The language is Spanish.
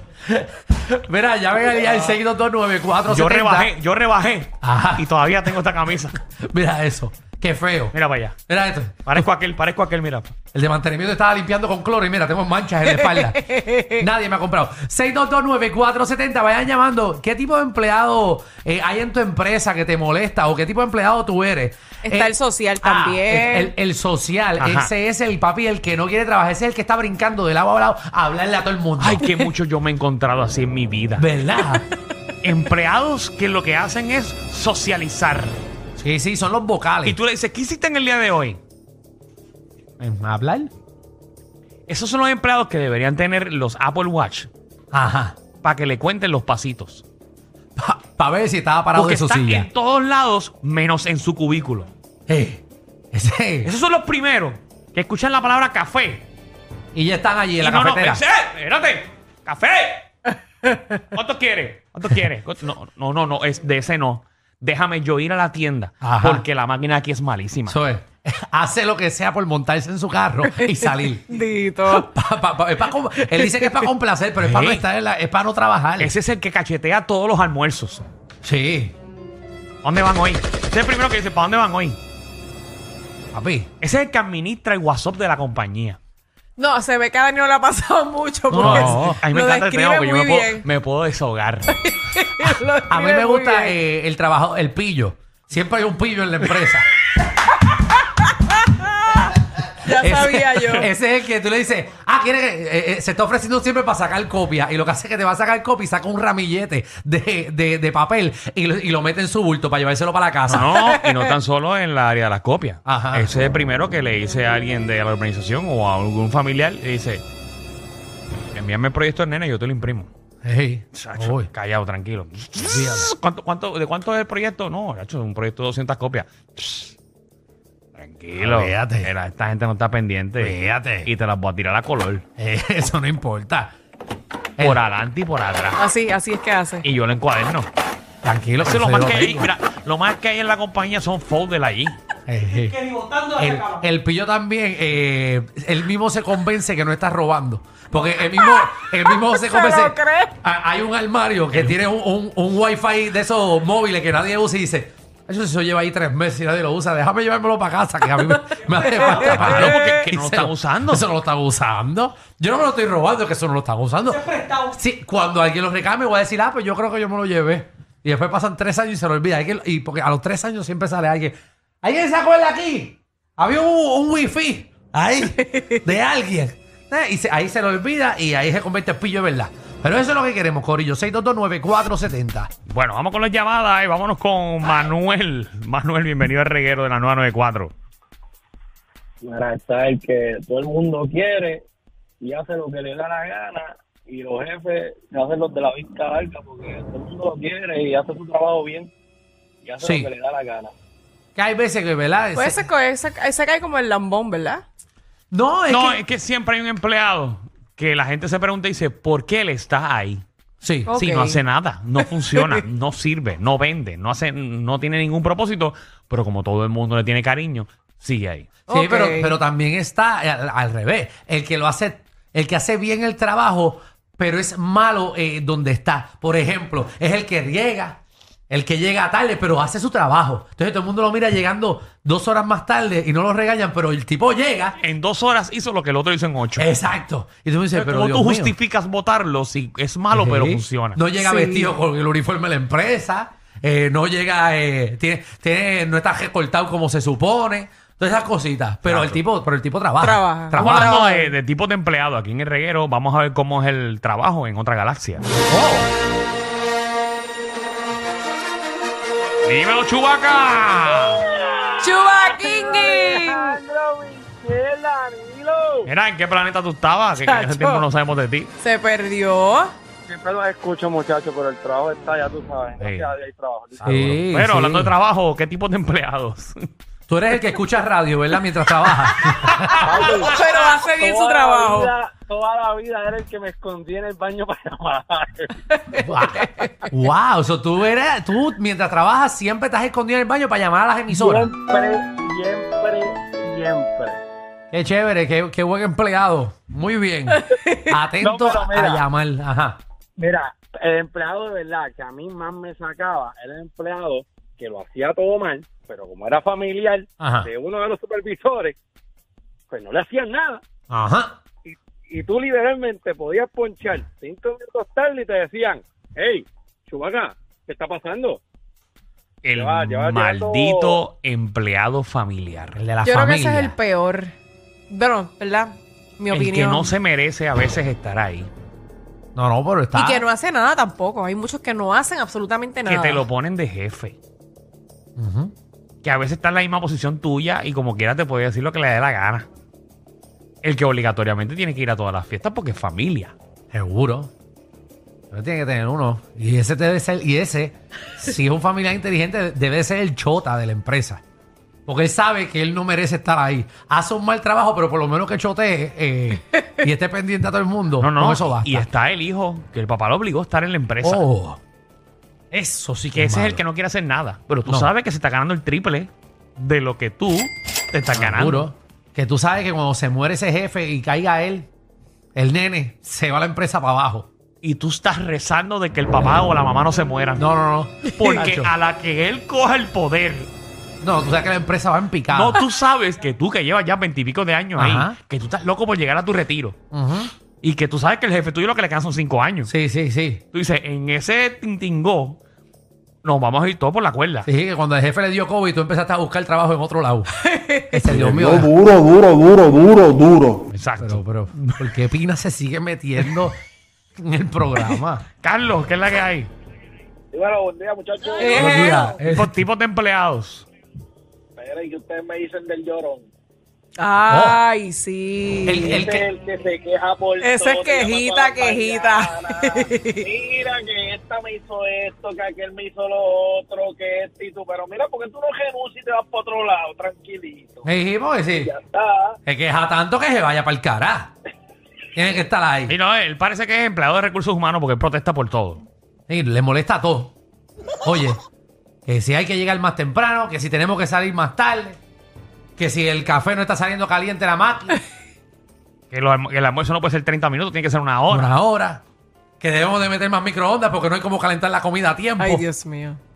Mira, ya ven ahí al 6229470. Ah. Yo rebajé, yo rebajé. Ajá. Y todavía tengo esta camisa. Mira eso. Qué feo. Mira para allá. Mira esto. Parezco aquel, parezco aquel, mira. El de mantenimiento estaba limpiando con cloro y mira, tengo manchas en la espalda. Nadie me ha comprado. 6229470, vayan llamando. ¿Qué tipo de empleado eh, hay en tu empresa que te molesta o qué tipo de empleado tú eres? Eh, ah, Está el social también. el, el- el social. Ajá. Ese es el papi, el que no quiere trabajar. Ese es el que está brincando de lado a lado a hablarle a todo el mundo. Ay, qué mucho yo me he encontrado así en mi vida. ¿Verdad? Empleados que lo que hacen es socializar. sí, sí, son los vocales. Y tú le dices, ¿qué hiciste en el día de hoy? Eh, ¿Hablar? Esos son los empleados que deberían tener los Apple Watch Ajá. para que le cuenten los pasitos. Para ver si estaba parado Porque de su están silla. en todos lados menos en su cubículo. Eh, ese- Esos son los primeros que escuchan la palabra café. Y ya están allí en la Y no, no, cafetera. Mercedes, espérate, café. ¿Cuánto quieres? ¿Cuánto quieres? ¿Cuánto- No, no, no, no, es de ese no. Déjame yo ir a la tienda Ajá. porque la máquina aquí es malísima. Eso es. Hace lo que sea por montarse en su carro y salir. Dito. Pa- pa- pa- es pa com- él dice que es para complacer, pero es para Sí. no estar en la- es para no trabajar. Ese es el que cachetea todos los almuerzos. Sí, ¿A ¿Dónde van hoy? Ese es el primero que dice, ¿para dónde van hoy? papi. Ese es el que administra el WhatsApp de la compañía. No, se ve que a Daniel no le ha pasado mucho. No, porque no, A mí me lo encanta el tema describe porque yo muy me puedo, bien. me puedo desahogar. Lo A mí describe me muy gusta bien. eh, el trabajo, el pillo. Siempre hay un pillo en la empresa. Ya Ese- sabía yo. Ese es el que tú le dices, ah, quiere que eh, eh, se está ofreciendo siempre para sacar copia. Y lo que hace es que te va a sacar copia y saca un ramillete de, de- de papel y lo, y lo mete en su bulto para llevárselo para la casa. Ah, No, y no tan solo en la área de las copias. Ajá. Ese es el primero que le hice a alguien de la organización o a algún familiar y dice, envíame el proyecto nena y yo te lo imprimo. Ey, Chacho, uy. callado, tranquilo. ¿Cuánto, cuánto, ¿De cuánto es el proyecto? No, chacho, un proyecto de 200 copias. Tranquilo. Fíjate. Mira, esta gente no está pendiente. Fíjate. Y te las voy a tirar a color. Eh, eso no importa. Eh, Por adelante y por atrás. Así, así es que hace. Y yo lo encuaderno. tranquilo. eh, Eso es que lo se más lo que hay. tengo. Mira, lo más que hay en la compañía son folders allí. Eh, eh. El, el pillo también, eh, él mismo se convence que no está robando. Porque él mismo, él mismo se Se convence. lo cree. Ha- Hay un armario que tiene un, un, un wifi de esos móviles que nadie usa y dice, eso se lleva ahí tres meses y nadie lo usa, déjame llevármelo para casa, que a mí me, me hace falta para Claro, porque- que Y no lo se están usando. Eso no lo están usando. Yo no me lo estoy robando, que eso no lo están usando. Sí, cuando alguien lo reclame, voy a decir, ah, pues yo creo que yo me lo llevé. Y después pasan tres años y se lo olvida. Hay que- y porque a los tres años siempre sale alguien. ¿Alguien se acuerda aquí? Había un, un wifi ahí de alguien. Eh, Y se- ahí se lo olvida y ahí se convierte en pillo, de ¿verdad? Pero eso es lo que queremos, Corillo. 6229470. Bueno, vamos con las llamadas y vámonos con Manuel. Manuel, bienvenido al reguero de la 994. para estar el que todo el mundo quiere y hace lo que le da la gana y los jefes se hacen los de la vista larga porque todo el mundo lo quiere y hace su trabajo bien y hace Sí. lo que le da la gana. Que hay veces que, ¿verdad? Pues Ese- ese, co- ese, ese cae como el lambón, ¿verdad? no, es No, que... es que siempre hay un empleado que la gente se pregunta y dice, ¿por qué él está ahí? Sí. Ok. Si no hace nada, no funciona, no sirve, no vende, no hace, no tiene ningún propósito, pero como todo el mundo le tiene cariño, sigue ahí. Sí, Ok. pero, pero también está al, al revés. El que lo hace, el que hace bien el trabajo, pero es malo eh, donde está. Por ejemplo, es el que riega, el que llega tarde, pero hace su trabajo. Entonces todo el mundo lo mira llegando dos horas más tarde y no lo regañan, pero el tipo llega. En dos horas hizo lo que el otro hizo en ocho. Exacto. Y tú me dices, Eh, pero ¿Cómo Dios tú mío. justificas votarlo si es malo, pero Sí. funciona? No llega Sí. vestido con el uniforme de la empresa. eh, no llega, eh, tiene, tiene, no está recortado como se supone. Todas esas cositas. Pero el tipo, pero el tipo trabaja. Trabaja. Estamos hablando de, de tipos de empleado aquí en el reguero. Vamos a ver cómo es el trabajo en otra galaxia. ¡Dímelo, Chubaca! ¡Chubaquingui! Mira, ¿en qué planeta tú estabas? Que que hace Chacho. tiempo no sabemos de ti. Se perdió. Siempre los escucho muchachos, pero el trabajo está ya tú sabes, Sí. gracias a Dios hay trabajo. Ah, Sí, Pero sí. hablando de trabajo, ¿qué tipo de empleados? Tú eres el que escucha radio, ¿verdad? Mientras trabajas. ah, Pero hace bien su Toda la trabajo. vida- toda la vida era el que me escondía en el baño para llamar. wow, o sea, tú eres, tú mientras trabajas siempre estás escondido en el baño para llamar a las emisoras. Siempre, siempre, siempre. Qué chévere, qué, qué buen empleado. Muy bien. Atento No, pero a- mira. a llamar. Ajá. Mira, el empleado de verdad que a mí más me sacaba era el empleado que lo hacía todo mal, pero como era familiar Ajá. de uno de los supervisores, pues no le hacían nada. Ajá. Y tú liberalmente podías ponchar cinco minutos tarde y te decían, hey, chubaca, ¿qué está pasando? El Lleva- lleva- lleva maldito todo- empleado familiar. El de la Yo creo que familia. ese es el peor. Bueno, ¿verdad? Mi El opinión. que no se merece a veces estar ahí. No, no, pero está. Y que no hace nada tampoco. Hay muchos que no hacen absolutamente Que nada. te lo ponen de jefe. Ujú. Que a veces está en la misma posición tuya y como quiera te puede decir lo que le dé la gana. El que obligatoriamente tiene que ir a todas las fiestas porque es familia. Seguro. Pero tiene que tener uno. Y ese debe ser, y ese, si es un familiar inteligente, debe ser el chota de la empresa. Porque él sabe que él no merece estar ahí. Hace un mal trabajo, pero por lo menos que chotee eh, y esté pendiente a todo el mundo. No, eso basta. Y está el hijo, que el papá lo obligó a estar en la empresa. Oh, eso sí que ese es malo. el que no quiere hacer nada. Pero tú No. sabes que se está ganando el triple de lo que tú te estás ganando. Seguro. Que tú sabes que cuando se muere ese jefe y caiga él, el nene, se va la empresa para abajo. Y tú estás rezando de que el papá o la mamá no se mueran. No, no, no. Porque Nacho, a la que él coja el poder, No, tú sabes que la empresa va en picada. no tú sabes que tú que llevas ya veintipico de años ahí, Ajá. que tú estás loco por llegar a tu retiro. Ujú. Y que tú sabes que el jefe tuyo lo que le quedan son cinco años. Sí, sí, sí. Tú dices, en ese tintingó, nos vamos a ir todos por la cuerda. Sí, que cuando el jefe le dio COVID, tú empezaste a buscar trabajo en otro lado. Ese Dios mío. deja- duro, duro, duro, duro, duro. Exacto. Pero, pero, ¿por qué Pina se sigue metiendo en el programa? Carlos, ¿qué es la que hay? Y bueno, buen día, muchachos. Eh. Buenos días. Eh, Tipos, tipos de empleados. Espera, y que ustedes me dicen del llorón. Ay, sí. El- el- Ese que- es el que se queja por Ese todo, es te llama quejita, todas las quejita. mañanas. Mira que esta me hizo esto, que aquel me hizo lo otro, que este y tú. Pero mira, ¿por qué tú no renuncias y te vas para otro lado, tranquilito? me dijimos que sí. Ya está. Se queja tanto que se vaya para el cará. Tiene que estar ahí. Y no, él parece que es empleado de recursos humanos porque él protesta por todo. Sí, le molesta a todo. Oye, que si hay que llegar más temprano, que si tenemos que salir más tarde, que si el café no está saliendo caliente la máquina, Que lo alm- que el almuerzo no puede ser 30 minutos, tiene que ser una hora. una hora, que debemos de meter más microondas porque no hay como calentar la comida a tiempo. Ay, Dios mío.